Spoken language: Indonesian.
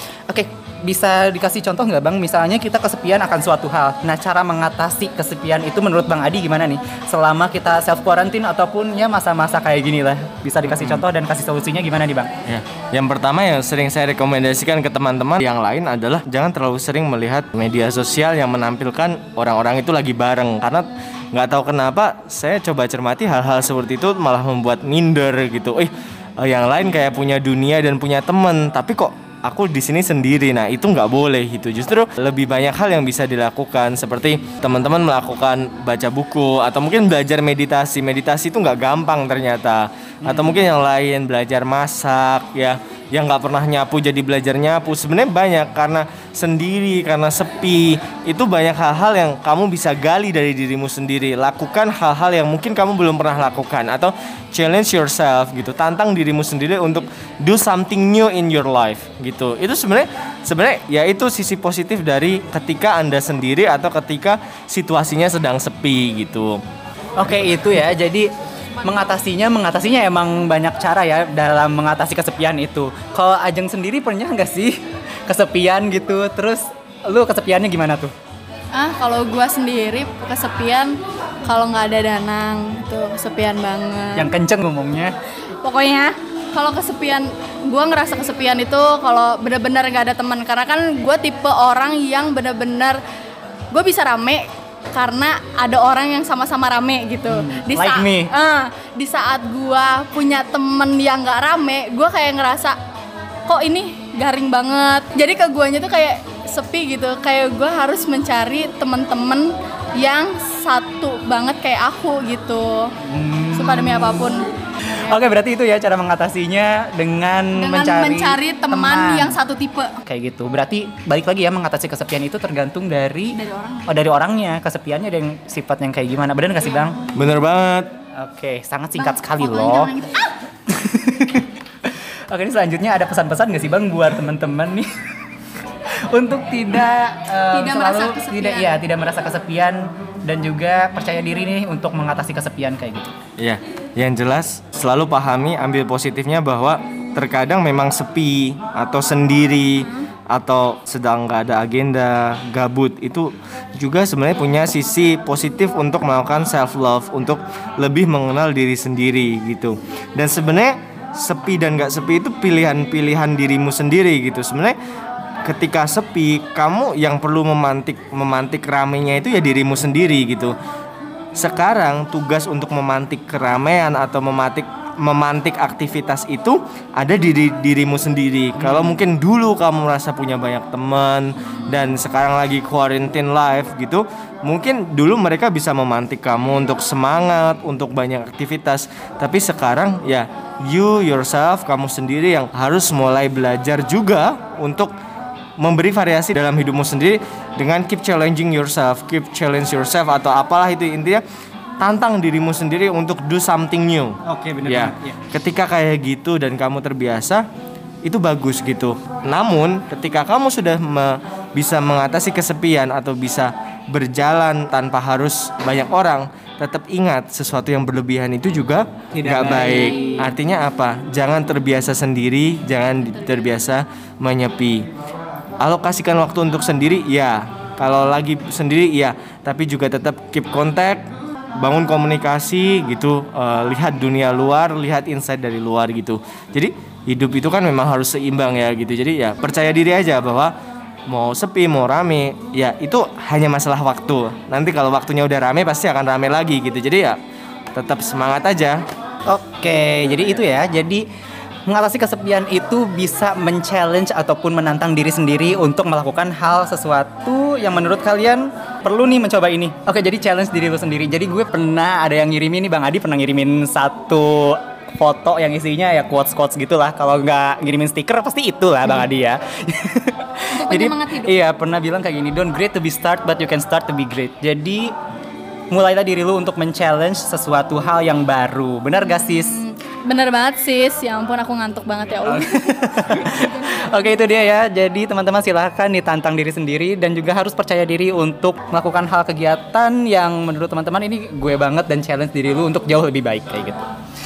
Oke, bisa dikasih contoh nggak bang? Misalnya kita kesepian akan suatu hal. Nah, cara mengatasi kesepian itu menurut bang Adi gimana nih? Selama kita self quarantine ataupun ya masa-masa kayak gini lah, bisa dikasih contoh dan kasih solusinya gimana nih bang? Ya, yang pertama yang sering saya rekomendasikan ke teman-teman yang lain adalah jangan terlalu sering melihat media sosial yang menampilkan orang-orang itu lagi bareng karena nggak tahu kenapa saya coba cermati hal-hal seperti itu malah membuat minder gitu. Eh, yang lain kayak punya dunia dan punya teman, tapi kok aku di sini sendiri. Nah, itu nggak boleh gitu. Justru lebih banyak hal yang bisa dilakukan seperti teman-teman melakukan baca buku atau mungkin belajar meditasi. Meditasi itu nggak gampang ternyata. Atau mungkin yang lain belajar masak ya. Yang nggak pernah nyapu jadi belajar nyapu. Sebenarnya banyak karena sendiri karena sepi. Itu banyak hal-hal yang kamu bisa gali dari dirimu sendiri. Lakukan hal-hal yang mungkin kamu belum pernah lakukan atau challenge yourself gitu. Tantang dirimu sendiri untuk do something new in your life gitu. Itu sebenarnya sebenarnya ya itu sisi positif dari ketika anda sendiri atau ketika situasinya sedang sepi gitu. Oke itu ya. Jadi mengatasinya mengatasinya emang banyak cara ya dalam mengatasi kesepian itu. Kalau Ajeng sendiri pernah nggak sih kesepian gitu? Terus lu kesepiannya gimana tuh? Ah, kalau gua sendiri kesepian kalau nggak ada Danang itu kesepian banget. Yang kenceng ngomongnya. Pokoknya kalau kesepian gua ngerasa kesepian itu kalau bener-bener nggak ada teman karena kan gua tipe orang yang bener-bener gue bisa rame karena ada orang yang sama-sama rame gitu. di Hmm, like saat me. eh, di saat gua punya temen yang nggak rame, gua kayak ngerasa kok ini garing banget. Jadi ke guanya tuh kayak sepi gitu. Kayak gua harus mencari temen-temen yang satu banget kayak aku gitu. Hmm. Sumpah demi apa pun. Oke berarti itu ya cara mengatasinya dengan, Dengan mencari, teman, yang satu tipe. kayak gitu. Berarti balik lagi ya mengatasi kesepian itu tergantung dari Dari orang. oh dari orangnya. Kesepiannya ada yang sifat yang kayak gimana? Bener nggak sih bang? bener banget Oke sangat singkat Bang, sekali pokoknya loh. gitu. Ah! Oke ini selanjutnya ada pesan-pesan nggak sih bang buat teman-teman nih untuk tidak eh, Tidak selalu merasa kesepian. tidak ya tidak merasa kesepian dan juga percaya diri nih untuk mengatasi kesepian kayak gitu. Iya, yang jelas selalu pahami ambil positifnya bahwa terkadang memang sepi atau sendiri atau sedang nggak ada agenda, gabut itu juga sebenarnya punya sisi positif untuk melakukan self love, untuk lebih mengenal diri sendiri gitu. Dan sebenarnya sepi dan nggak sepi itu pilihan-pilihan dirimu sendiri gitu. Sebenarnya ketika sepi, kamu yang perlu memantik memantik ramenya itu ya dirimu sendiri gitu sekarang tugas untuk memantik keramaian atau memantik memantik aktivitas itu ada di diri- dirimu sendiri. Kalau mungkin dulu kamu merasa punya banyak teman dan sekarang lagi quarantine life gitu, mungkin dulu mereka bisa memantik kamu untuk semangat, untuk banyak aktivitas. Tapi sekarang ya you yourself kamu sendiri yang harus mulai belajar juga untuk memberi variasi dalam hidupmu sendiri dengan keep challenging yourself, keep challenge yourself atau apalah itu intinya tantang dirimu sendiri untuk do something new. Oke benar Ya, ketika kayak gitu dan kamu terbiasa itu bagus gitu. Namun ketika kamu sudah me- bisa mengatasi kesepian atau bisa berjalan tanpa harus banyak orang, tetap ingat sesuatu yang berlebihan itu juga nggak baik. baik. Artinya apa? Jangan terbiasa sendiri, jangan terbiasa menyepi. Alokasikan waktu untuk sendiri, ya. Kalau lagi sendiri, ya. Tapi juga tetap keep contact, bangun komunikasi gitu, eh, lihat dunia luar, lihat insight dari luar gitu. Jadi hidup itu kan memang harus seimbang ya gitu. Jadi ya percaya diri aja bahwa mau sepi mau rame ya itu hanya masalah waktu. Nanti kalau waktunya udah rame pasti akan rame lagi gitu. Jadi ya tetap semangat aja. Oke, jadi itu ya. Jadi mengatasi kesepian itu bisa men-challenge ataupun menantang diri sendiri untuk melakukan hal sesuatu yang menurut kalian perlu nih mencoba ini. Oke, jadi challenge diri lu sendiri. Jadi gue pernah ada yang ngirimin nih Bang Adi pernah ngirimin satu foto yang isinya ya quotes quotes gitulah. Kalau nggak ngirimin stiker pasti itulah Bang Adi ya. jadi iya pernah bilang kayak gini, don't great to be start but you can start to be great. Jadi mulailah diri lu untuk men-challenge sesuatu hal yang baru. Benar gak sis? Bener banget sis, ya ampun aku ngantuk banget ya Allah. Oke itu dia ya. Jadi teman-teman silahkan ditantang diri sendiri dan juga harus percaya diri untuk melakukan hal kegiatan yang menurut teman-teman ini gue banget dan challenge diri lu untuk jauh lebih baik kayak gitu.